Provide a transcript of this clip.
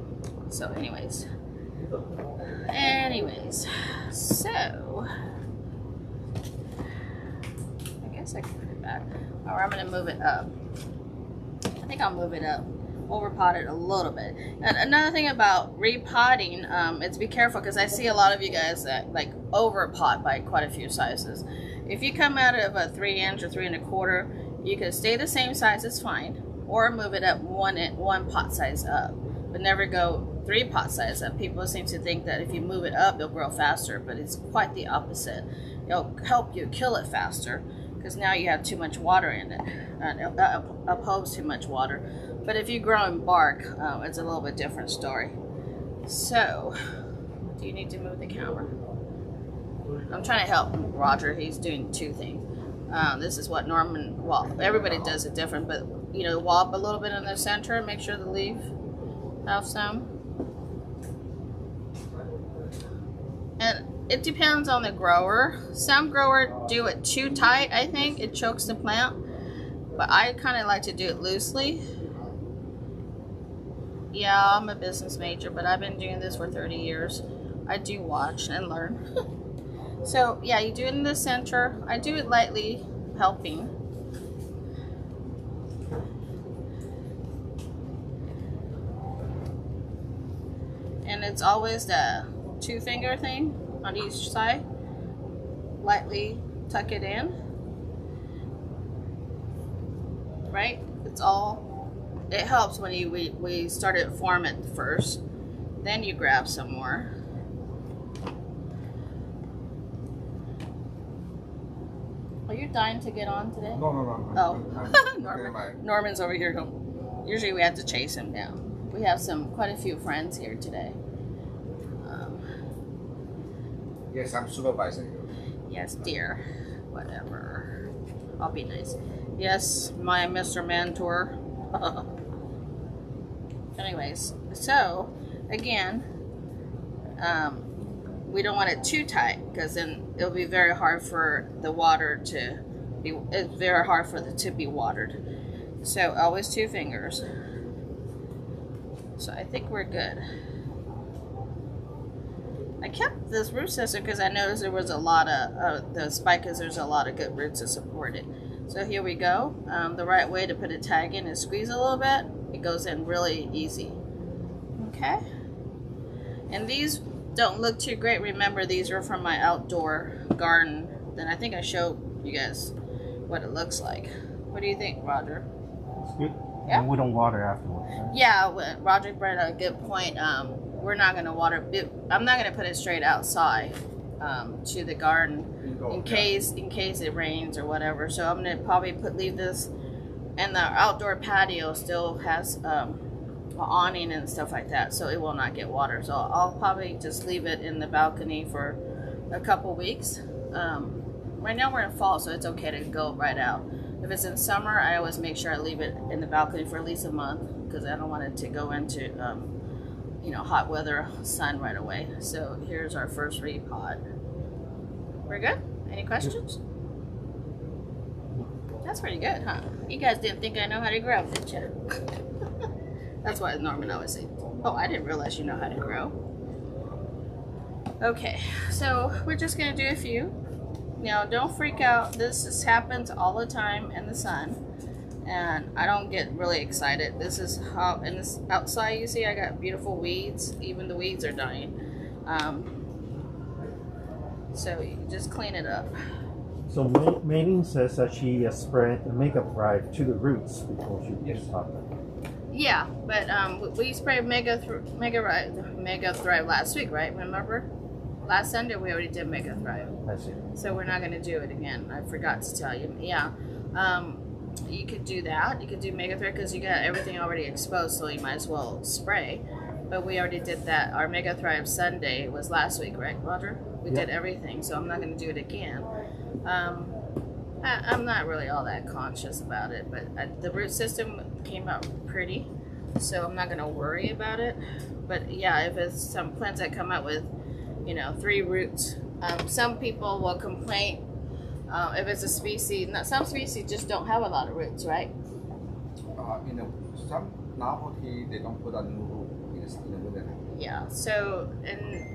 So, anyways, anyways, so I I can put it back, or I'm gonna move it up. I think I'll move it up. Overpot it a little bit. And another thing about repotting, um, is be careful because I see a lot of you guys that like overpot by quite a few sizes. If you come out of a three inch or three and a quarter, you can stay the same size, it's fine, or move it up one one pot size up, but never go three pot size up. People seem to think that if you move it up, it'll grow faster, but it's quite the opposite. It'll help you kill it faster because now you have too much water in it, and it uh, oppose too much water. But if you grow in bark, um, it's a little bit different story. So, do you need to move the camera? I'm trying to help Roger. He's doing two things. Um, this is what Norman, well, everybody does it different, but you know, wop a little bit in the center and make sure the leaf have some. And it depends on the grower. Some grower do it too tight, I think. It chokes the plant. But I kind of like to do it loosely. Yeah, I'm a business major, but I've been doing this for 30 years. I do watch and learn. so, yeah, you do it in the center. I do it lightly, helping. And it's always the two finger thing on each side. Lightly tuck it in. Right? It's all it helps when you we, we start to form it first, then you grab some more. Are you dying to get on today? No, no, no. Oh, I'm getting Norman. Norman's over here. Usually we have to chase him down. We have some quite a few friends here today. Um, Yes, I'm supervising you. yes, dear. Whatever. I'll be nice. Yes, my Mr. Mentor. Anyways, so again, um, we don't want it too tight because then it'll be very hard for the water to be. It's very hard for the to be watered. So always two fingers. So I think we're good. I kept this root system because I noticed there was a lot of uh, the spikes. There's a lot of good roots to support it. So here we go. Um, the right way to put a tag in is squeeze a little bit. It goes in really easy. Okay. And these don't look too great. Remember, these are from my outdoor garden. Then I think I showed you guys what it looks like. What do you think, Roger? It's good. Yeah. And we don't water afterwards. Right? Yeah, Roger brought a good point. Um, we're not going to water. It, I'm not going to put it straight outside um, to the garden go, in yeah. case in case it rains or whatever. So I'm going to probably put leave this, and the outdoor patio still has um, an awning and stuff like that, so it will not get water. So I'll probably just leave it in the balcony for a couple weeks. Um, right now we're in fall, so it's okay to go right out. If it's in summer, I always make sure I leave it in the balcony for at least a month because I don't want it to go into, um, you know, hot weather sun right away. So here's our first repot. We're good. Any questions? That's pretty good, huh? You guys didn't think I know how to grow, did you? That's why Norman always say, "Oh, I didn't realize you know how to grow." Okay, so we're just gonna do a few. Now, don't freak out. This is, happens all the time in the sun, and I don't get really excited. This is how in this outside. You see, I got beautiful weeds. Even the weeds are dying. Um, so you just clean it up. So Ma- says that she uh, spread the Mega Thrive to the roots before she Yes. yes. them. Yeah, but um, we- we sprayed Mega Thr Mega Ri- Mega Thrive last week, right? Remember? Last Sunday we already did Mega Thrive, I see. so we're not going to do it again. I forgot to tell you. Yeah, um, you could do that. You could do Mega Thrive because you got everything already exposed, so you might as well spray. But we already did that. Our Mega Thrive Sunday was last week, right, Roger? We Yeah. did everything, so I'm not going to do it again. Um, I, I'm not really all that conscious about it, but uh, the root system came out pretty, so I'm not gonna worry about it. But yeah, if it's some plants that come out with, you know, three roots, um, some people will complain uh, if it's a species. Not, some species just don't have a lot of roots, right? Uh, in the, some novelty, they don't put a new root in the, in the. Yeah. So and